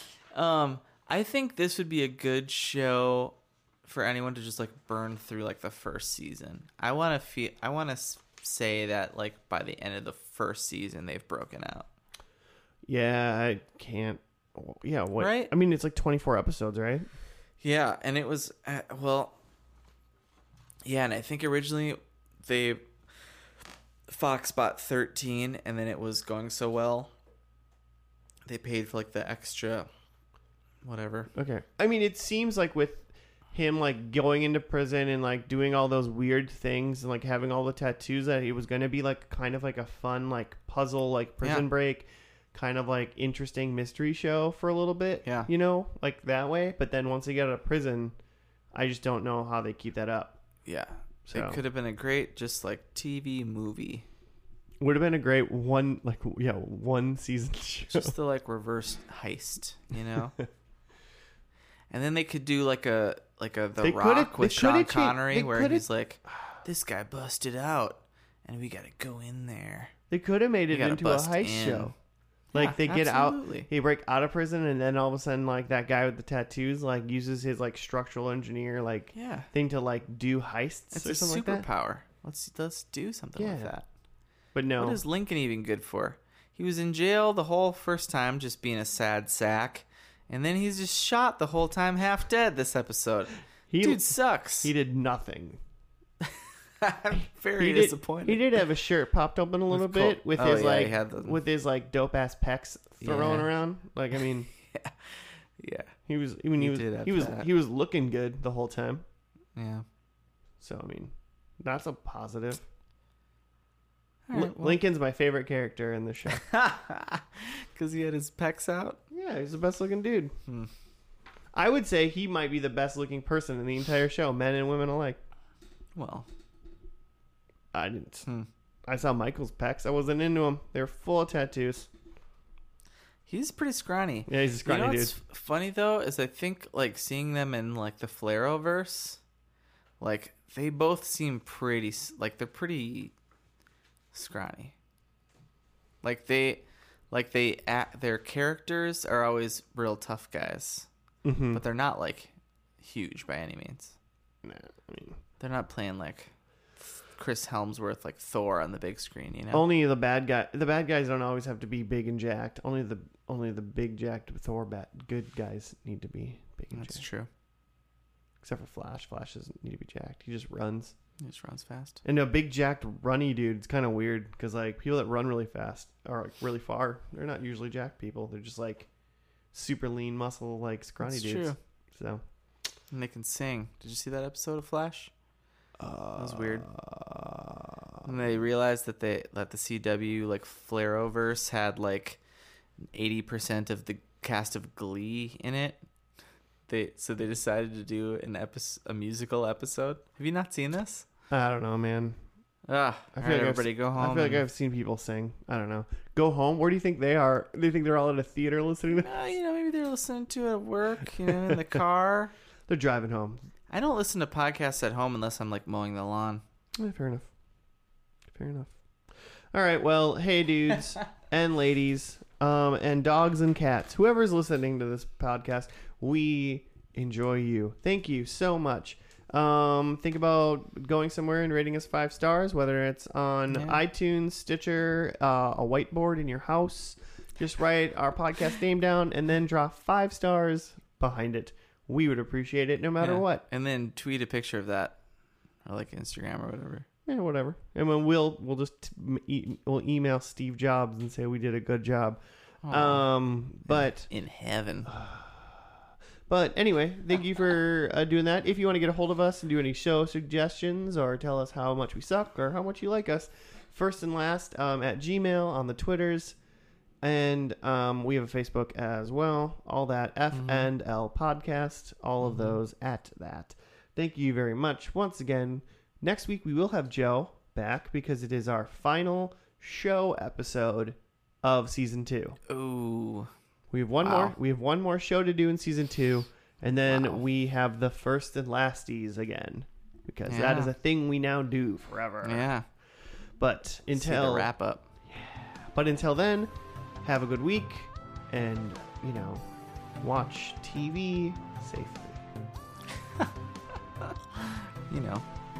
Um, I think this would be a good show for anyone to just like burn through like the first season. I want to feel. I want to say that like by the end of the first season, they've broken out. yeah, I can't. Yeah, what? Right? I mean, it's like twenty four episodes, right? Yeah, and it was uh, well. Yeah, and I think originally they Fox bought thirteen, and then it was going so well. They paid for like the extra, whatever. Okay. I mean, it seems like with him like going into prison and like doing all those weird things and like having all the tattoos that it was going to be like kind of like a fun like puzzle like prison Yeah. break kind of like interesting mystery show for a little bit Yeah. you know like that way but then once they get out of prison i just don't know how they keep that up Yeah. So- It could have been a great just like TV movie. Would have been a great one, like yeah, one season show. just the like reverse heist, you know. and then they could do like a like a The They coulda- Rock with they Sean coulda cha- Connery, they where coulda- he's like, "This guy busted out, and we got to go in there." They could have made You it gotta into a bust heist in. show. Like Yeah, they get absolutely. out, they break out of prison, and then all of a sudden, like that guy with the tattoos, like uses his like structural engineer like Yeah, thing to like do heists it's or a something like that. superpower. let's let's do something like Yeah. that. But no, What is Lincoln even good for? He was in jail the whole first time, just being a sad sack, and then he's just shot the whole time, half dead. This episode, he dude sucks. he did nothing. I'm very he disappointed. Did, he did have a shirt popped open a little With Col- bit with Oh, his yeah, he like had them. with his like dope ass pecs thrown Yeah. around. Like I mean, yeah, he was when he, He was did have he was that. he was looking good the whole time. yeah. So I mean, that's a positive. All right, Lin- well. Lincoln's my favorite character in the show. Because he had his pecs out. yeah, he's the best looking dude. Hmm. I would say he might be the best looking person in the entire show, men and women alike. Well, I didn't. Hmm. I saw Michael's pecs. I wasn't into them. They're full of tattoos. he's pretty scrawny. Yeah, he's a scrawny you know dude. what's f- funny though is I think like seeing them in like the Flaro verse, like they both seem pretty s- like they're pretty scrawny. Like they, like they act, their characters are always real tough guys, Mhm. but they're not like huge by any means. Nah, I mean, They're not playing like Chris Helmsworth like Thor on the big screen, you know. Only the bad guy. The bad guys don't always have to be big and jacked. Only the only the big jacked Thor bat good guys need to be big and That's jacked. true. Except for Flash. Flash doesn't need to be jacked. He just runs. He just runs fast. And a big jacked runny dude is kind of weird because like people that run really fast or like really far, they're not usually jacked people. They're just like super lean muscle like scrawny That's dudes. true. So And they can sing. Did you see that episode of Flash? uh, was weird. And they realized that they that the CW like Flareoverse had like eighty percent of the cast of Glee in it. They so they decided to do an episode, a musical episode. Have you not seen this? I don't know, man. Ah, I all feel like right, I've everybody go home. I feel like and- I've seen people sing. I don't know. Go home. Where do you think they are? Do you think they're all at a theater listening to? Ah, you know, maybe they're listening to it at work, you know, in the car. They're driving home. I don't listen to podcasts at home unless I'm like mowing the lawn. Yeah, Eh, fair enough. Fair enough. All right. Well, hey, dudes and ladies, um, and dogs and cats, whoever's listening to this podcast, we enjoy you. Thank you so much. Um, think about going somewhere and rating us five stars, whether it's on Yeah. iTunes, Stitcher, uh, a whiteboard in your house. Just write our podcast name down and then draw five stars behind it. We would appreciate it no matter Yeah. what. And then tweet a picture of that, or like Instagram or whatever. Yeah, Eh, whatever. And then we'll we'll just m- e- we'll email Steve Jobs and say we did a good job. Aw. Um, but Oh, in heaven. but anyway, thank you for uh, doing that. If you want to get a hold of us and do any show suggestions or tell us how much we suck or how much you like us, first and last um, at Gmail on the Twitters, and um, we have a Facebook as well. All that F and L podcast. All of those at that. Thank you very much once again. Next week we will have Joe back because it is our final show episode of season two. Ooh. We have one Wow. more. We have one more show to do in season two, and then Wow. we have the first and lasties again because that Yeah. is a thing we now do forever. Yeah. But See the until wrap up. but until then, have a good week, and you know, watch TV safely. You know,